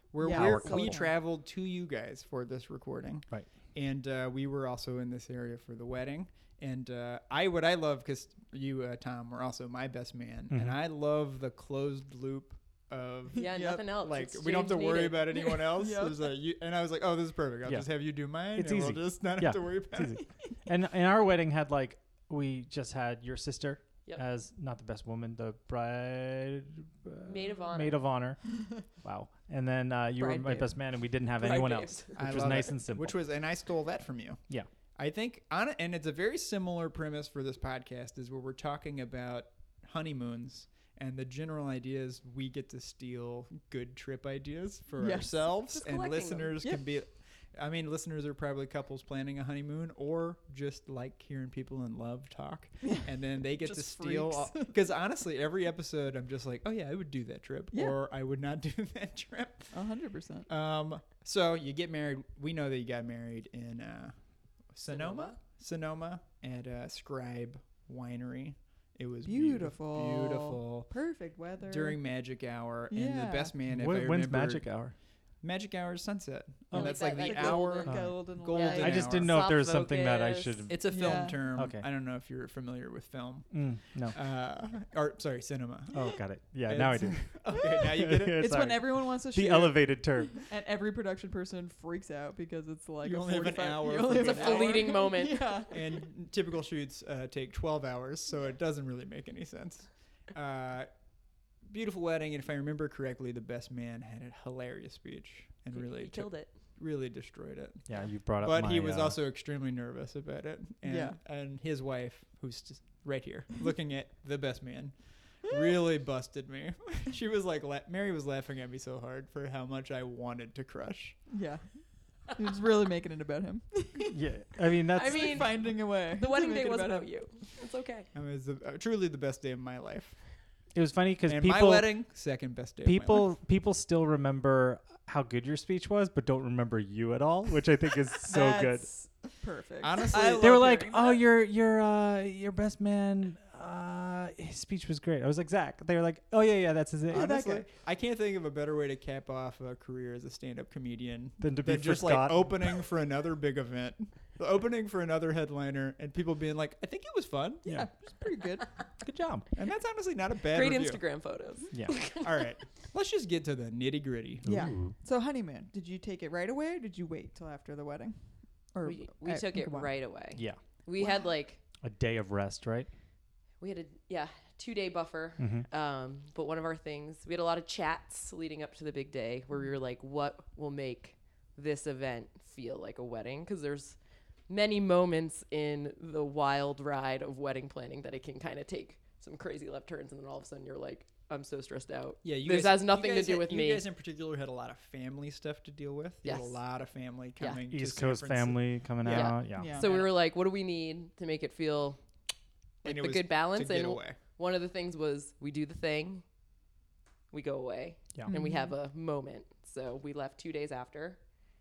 We're, Yeah, we're it's we Silicon. traveled to you guys for this recording, Right. And uh, we were also in this area for the wedding. And uh, I what I love because you uh, Tom were also my best man, and Mhm. I love the closed loop of Yeah, Yep. nothing else. like It's we don't have to James worry needed. about anyone else. Yep. There's a, you, and I was like, oh, this is perfect. I'll Yeah. just have you do mine. It's and easy. We'll just not Yeah, have to worry about It's it. easy. and and our wedding had like we just had your sister Yep. as not the best woman, the bride uh, Maid of honor. Maid of honor. wow. And then uh, you Bride were my babe. best man, and we didn't have Bride anyone babes. else, which I was love nice it. and simple. Which was, and I stole that from you. Yeah. I think on, and it's a very similar premise for this podcast is where we're talking about honeymoons and the general idea is we get to steal good trip ideas for Yes. ourselves Just and collecting them. listeners Yeah. can be I mean listeners are probably couples planning a honeymoon or just like hearing people in love talk and then they get to Just steal because honestly every episode I'm just like oh yeah I would do that trip Yeah. or I would not do that trip a hundred percent. um, so you get married. We know that you got married in uh, Sonoma, Sonoma at uh, Scribe Winery. It was beautiful, Beautiful. beautiful Perfect weather during Magic Hour. And the Yeah. best man, if Wh- I when's remember, Magic Hour? Magic Hour is sunset. Oh. and that's Like like, that, the like hour. golden, Uh, golden, golden light. an I just hour. didn't know if Soft there was something that I focus. should. It's a film Yeah. term. Okay. I don't know if you're familiar with film. Mm, no. Uh, or sorry, cinema. Oh, got it. Yeah, now I do. It's- okay, now you get it. Yeah, It's when sorry. everyone wants to shoot, the elevated term. and every production person freaks out because it's like You a only have an 45 hour you for only have good an hour. fleeting moment. yeah. and typical shoots uh, take 12 hours, so it doesn't really make any sense. Uh, beautiful wedding, and if I remember correctly, the best man had a hilarious speech and He- really he took, killed it. really destroyed it. Yeah, you brought up. But he my, was uh, also extremely nervous about it, and Yeah. and his wife, who's just right here looking at the best man, really busted me. she was like, la- Mary was laughing at me so hard for how much I wanted to crush. Yeah. He was really making it about him. Yeah, I mean that's. I mean, finding a way. The to wedding make day it wasn't about about him. you. It's okay. I mean, it was the, uh, truly the best day of my life. it was funny because And people. my wedding, second best day. of my life. people people still remember how good your speech was but don't remember you at all which i think is so good That's Perfect. Honestly, They "Oh, they were love like hearing oh that. your your uh your best man uh he his speech was great. I was like, Zach. They were like, oh yeah, yeah, that's his. Yeah, that Honestly, guy. I can't think of a better way to cap off a career as a stand-up comedian Than to be than just like forgotten. opening for another big event, the opening for another headliner, and people being like, "I think it was fun," Yeah, it's pretty good. Good job. and that's honestly not a bad Great review. Instagram photos. Yeah. All right, let's just get to the nitty gritty. Yeah. Ooh. So honeymoon, did you take it right away or did you wait till after the wedding? Or We, we I- took it come on. right away. Yeah. We had like A day of rest, right? we had a yeah two day buffer. Mm-hmm. Um, but one of our things we had a lot of chats leading up to the big day where we were like, what will make this event feel like a wedding? Because there's many moments in the wild ride of wedding planning that it can kind of take some crazy left turns, and then all of a sudden you're like, I'm so stressed out. Yeah, you This guys, has nothing you to guys do had- with you me. guys in particular had a lot of family stuff to deal with. You had Yes. a lot of family Yeah. coming. to East San Coast Francisco. family coming Yeah. out. Yeah. Yeah. So we were like, what do we need to make it feel like And it the was good balance? to get and away. one of the things was we do the thing, we go away, Yeah. and we have Mm-hmm. a moment. So we left two days after,